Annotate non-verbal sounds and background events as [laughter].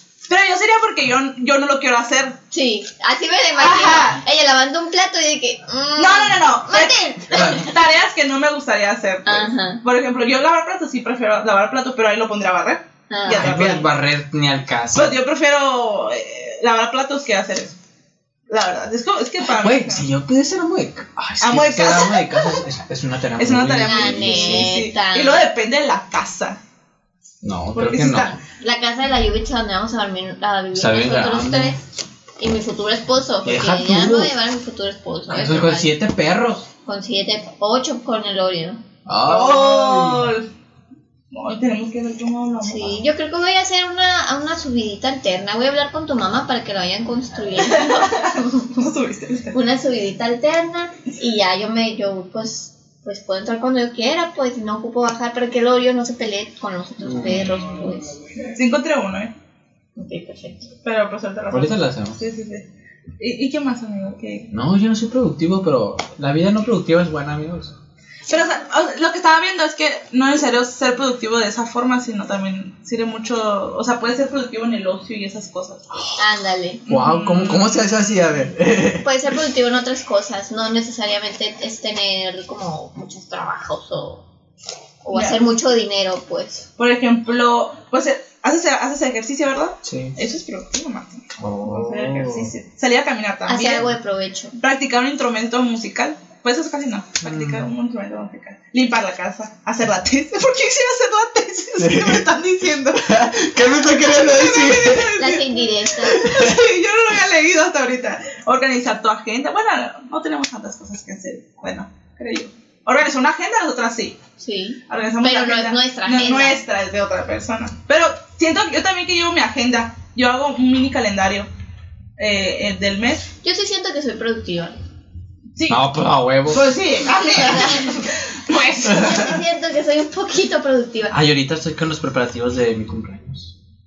Pero yo sería porque yo, yo no lo quiero hacer. Sí, así me lo imagino. Ajá. Ella lavando un plato y de que. mm, No, no, no, no. Eh, Martín. Tareas que no me gustaría hacer. pues. Ajá. Por ejemplo, yo lavar platos sí prefiero lavar platos, pero ahí lo pondré a barrer. Ah, Ya. Ay, pues, barrer ni al caso. Pues yo prefiero eh, lavar platos que hacer eso. La verdad, es, como- es que para mí. Güey, si yo pudiese ser amo de casa. Ay, sí, Amo de ser casa. amo de casa es- es, es una tarea Es una tarea La muy difícil. neta. sí. Y luego depende de la casa. No, creo Porque que si no. está- La casa de la lluvia donde vamos a dormir a vivir Saben nosotros grande. tres. Y mi futuro esposo, porque Deja ya tú. no va a llevar a mi futuro esposo. Eso eso con vale. siete perros. Con siete, ocho con el Oreo. ¡Oh! No, tenemos que ver cómo hablamos. [laughs] Sí, yo creo que voy a hacer una, una subidita alterna. Voy a hablar con tu mamá para que la vayan construyendo. [laughs] ¿Cómo subiste el tema? una subidita alterna y ya yo me, yo pues, pues puedo entrar cuando yo quiera, pues no ocupo bajar, pero que el Oreo no se pelee con los otros Mm. perros, pues. Sí, encontré uno, ¿eh? Ok, perfecto. Pero pues ahorita lo Ahorita hacemos. lo hacemos. Sí, sí, sí. ¿Y, y qué más, amigo? ¿Qué? No, yo no soy productivo, pero la vida no productiva es buena, amigos. Pero o sea, o sea, lo que estaba viendo es que no es necesario ser productivo de esa forma, sino también sirve mucho. O sea, puedes ser productivo en el ocio y esas cosas. Ándale. Mm. Wow, ¿cómo, cómo se hace así? A ver. Puede ser productivo en otras cosas, no necesariamente es tener como muchos trabajos o, o Ya. hacer mucho dinero, pues. Por ejemplo, pues eh, haces, haces ejercicio, ¿verdad? Sí. Eso es productivo, Martín. Oh. Hacer ejercicio. Salir a caminar Hacer también. algo de provecho. Practicar un instrumento musical. Pues eso casi no. Practicar Mm. un instrumento musical. Limpiar la casa. Hacer la tesis. [laughs] ¿Por qué quisiera hacer la tesis? ¿Qué me [laughs] están diciendo? [laughs] ¿Qué me está queriendo decir? Las indirectas. Yo no lo había leído hasta ahorita. Organizar tu agenda. Bueno, no tenemos tantas cosas que hacer. Bueno, creo yo. Organizar una agenda, nosotras sí. Sí. Organizamos la Pero no es agenda. nuestra No es agenda. nuestra, es de otra persona. Pero siento que yo también que llevo mi agenda. Yo hago un mini calendario eh, eh, del mes. Yo sí siento que soy productiva. Sí. Ah, No, [laughs] pues a huevo. Pues sí, así. pues. Sí siento que soy un poquito productiva. Ay, ahorita estoy con los preparativos de mi cumpleaños.